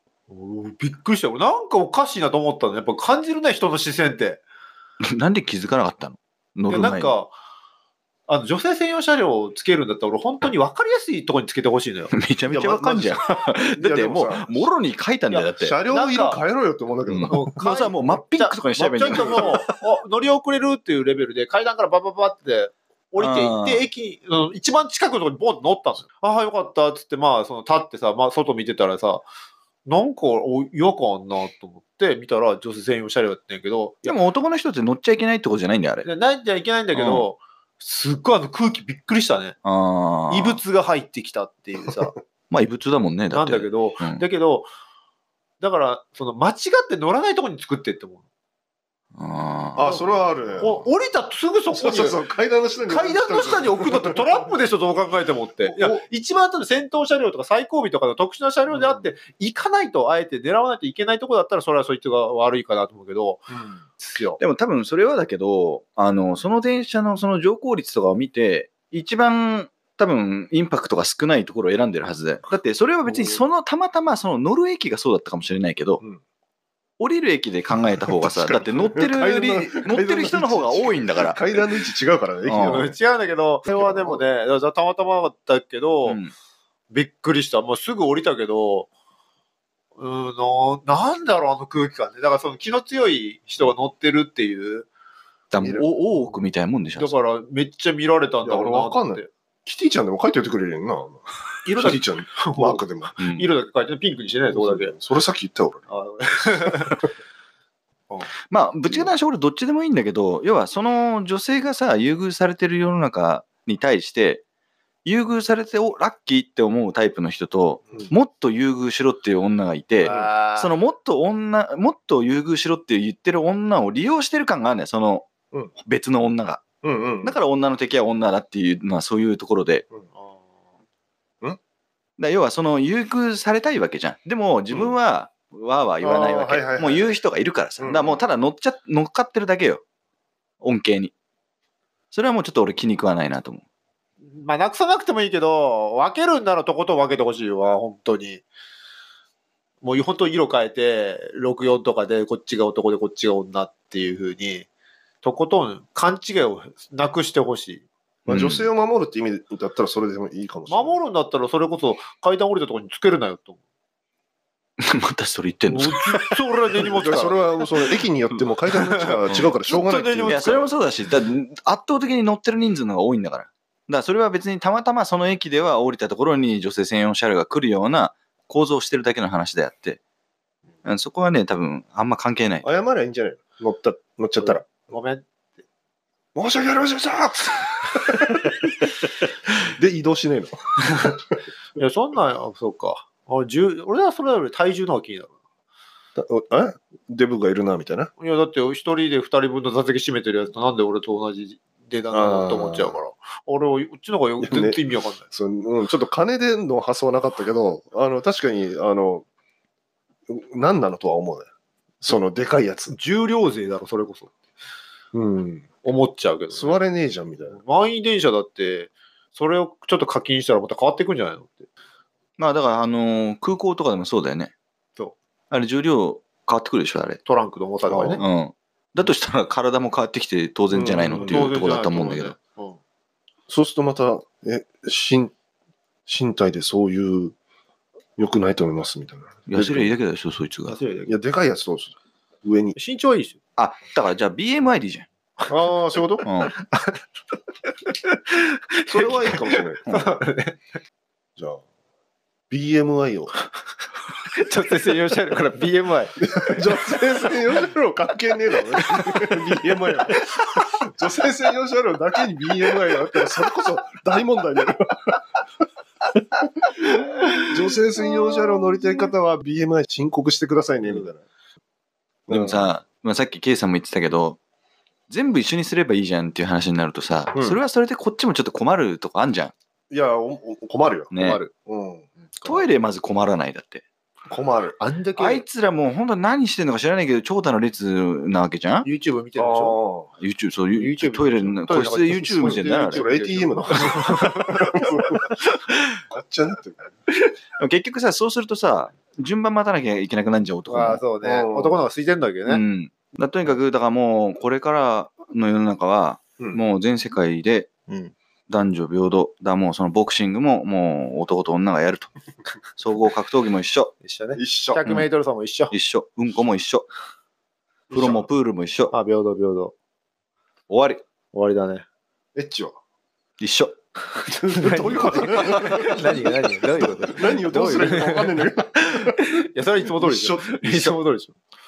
おーびっくりした。俺なんかおかしいなと思ったの。やっぱ感じるね、人の視線って。 なんで気づかなかったの乗いやる前なんにか、あの女性専用車両をつけるんだったら、俺本当に分かりやすいとこにつけてほしいのよ。 めちゃめちゃわかんじゃん。ず だってもいやでもさう、もろに書いたんだよ、だって。車両の色変えろよって思うんだけどな。もうもうさもう真っピンクとかにしちゃえばいいんちだょよっともう、お乗り遅れるっていうレベルで、階段からバババって降りていっあて、ー駅、うん一番近くのとこにボンって乗ったんですよ。ああ、よかったっつって、まあ、その立ってさ、まあ、外見てたらさ、なんかお違和感あんなと思って、見たら女性専用車両やってんやけど、いでやも男の人って乗っちゃいけないってことじゃないんだよ、あれ。でないじゃいけないんだけど、すっごいあの空気びっくりしたね。あー異。物が入ってきたっていうさ、まあ異物だもんね、だなっんて。だけど、うんだけど、だから、その間違って乗らないとこに作ってって思う。ああ、それはあるね。お降りたすぐそこそうにそうそう、階段の下に。階段の下に置くのってトラップでしょ、どう考えてもって。いやお、一番多分先頭車両とか最後尾とかの特殊な車両であって、行かないと、あえて狙わないといけないとこだったら、それはそいつが悪いかなと思うけど、ですよ。でも多分それはだけど、あの、その電車のその乗降率とかを見て、一番多分インパクトが少ないところを選んでるはずで。だってそれは別にそのたまたまその乗る駅がそうだったかもしれないけど、うん降りる駅で考えた方がさ、確かだにって乗って るより階段乗ってる人の方が多いんだ から。階段の位置違うからね、駅ううんがねん 違うんだけど、それはでもね、だからたまたまだったけど、うんびっくりした。もうすぐ降りたけど、うーん、ななんだろう、あの空気感ね。だからその気の強い人が乗ってるっていう。だからもうお大奥みたいなもんでしょだ。からめっちゃ見られたんだろういやなって。俺わかんないキティちゃんでも書いておいてくれるよな。色キだティ、けちゃんのマークでも。うん色だけ変えてピンクにしてない、そこだけ。それさっき言ったよ、俺。あまあぶっちゃけた話俺どっちでもいいんだけど要はその女性がさ優遇されてる世の中に対して優遇されておラッキーって思うタイプの人ともっと優遇しろっていう女がいてあーそのもっと女もっと優遇しろって言ってる女を利用してる感があるねそのうん別の女がうんうん。だから女の敵は女だっていうのはそういうところでだから要はその優遇されたいわけじゃんでも自分はわーわー言わないわあーはけいはいはいもう言う人がいるからさうんだからもうただ乗っちゃ乗っかってるだけよ恩恵にそれはもうちょっと俺気に食わないなと思う まあ、なくさなくてもいいけど、分けるんならとことん分けてほしいわ、本当に。もう本当に色変えて、64とかでこっちが男でこっちが女っていうふうに、とことん勘違いをなくしてほしい。まあ、うん女性を守るって意味だったらそれでもいいかもしれない。守るんだったらそれこそ階段降りたところにつけるなよと思またそれ言ってう。んものうずっと俺は根に持つから。 それはその駅によっても階段の位置が違うからしょうがないっていずっとう。い根に持やつそれもそうだしだ圧倒的に乗ってる人数の方が多いんだからだからそれは別にたまたまその駅では降りたところに女性専用車両が来るような構造をしてるだけの話であってうんそこはね多分あんま関係ない謝りゃいいんじゃないの乗った、乗っちゃったら。ごめん。申し訳ありませんで したで、移動しねえの。いや、そんなん、あそうか。あ重俺はそれより体重の方が気になる。えデブがいるな、みたいな。いや、だって一人で二人分の座席占めてるやつとなんで俺と同じ値段なのと思っちゃうから。俺は、うちの方がよ全然意味わかんない。そううん、ちょっと金での発想はなかったけど、あの、確かに、あの、何なのとは思うね。その、でかいやつ。重量税だろ、それこそ。うん。思っちゃうけど、ね。座れねえじゃんみたいな。満員電車だって、それをちょっと課金したらまた変わってくんじゃないのって。まあだから、あのー空港とかでもそうだよね。そうあれ、重量変わってくるでしょ、あれ。トランクの重さがうね。うん。だとしたら体も変わってきて当然じゃないのっていうところだと思うんだけど。ど。そうするとまた、え、身、身体でそういう、良くないと思いますみたいな。痩せりゃいいだけだでしょ、そいつが。いや、でかいやつどうする上に。身長はいいですよ。あ、だからじゃあ BMI でいいじああ、そういうことゃん。うん。 それはいいかもしれない。じゃあ、BMI を。ちょっと先生いらっしゃるから BMI。女性専用車両関係ねえだろ、ね。BMI は。女性専用車両だけに BMI があったら、それこそ大問題だよ。女性専用車両乗りたい方は BMI 申告してくださいね、みたいな。でもさ、まあ、さっき K さんも言ってたけど、全部一緒にすればいいじゃんっていう話になるとさ、うんそれはそれでこっちもちょっと困るとこあんじゃん。うん、いやおお困るよ。ね困る。うん。トイレまず困らないだって。困る。あんだけあいつらもう本当何してんのか知らないけど、長蛇の列なわけじゃん YouTube 見てあるでしょー ?YouTube、そう、 YouTube YouTube トイレの、トイレ個の室で YouTube 見てんだよ、あれそれ ATM の。あっちゃなってる。結局さ、そうするとさ、順番待たなきゃいけなくなるじゃん、男もああ、そうね。うん男の方が空いてんだけどうね。ん。だとにかく、だからもう、これからの世の中は、うんもう全世界でうん男女平等。だ、もうそのボクシングも、もう男と女がや ると。総合格闘技も一緒。一緒ね。一緒。 100メートル走も一緒。一緒。うんこも一緒。風呂もプールも一緒。あ、平等平等。終わ終わりだね。エッチは。り。一緒。どういうこと 何が何がどういうこと何をどうすればいいのか分かんないんだけど。いや、それはいつも通りでしょ。いつも通りでし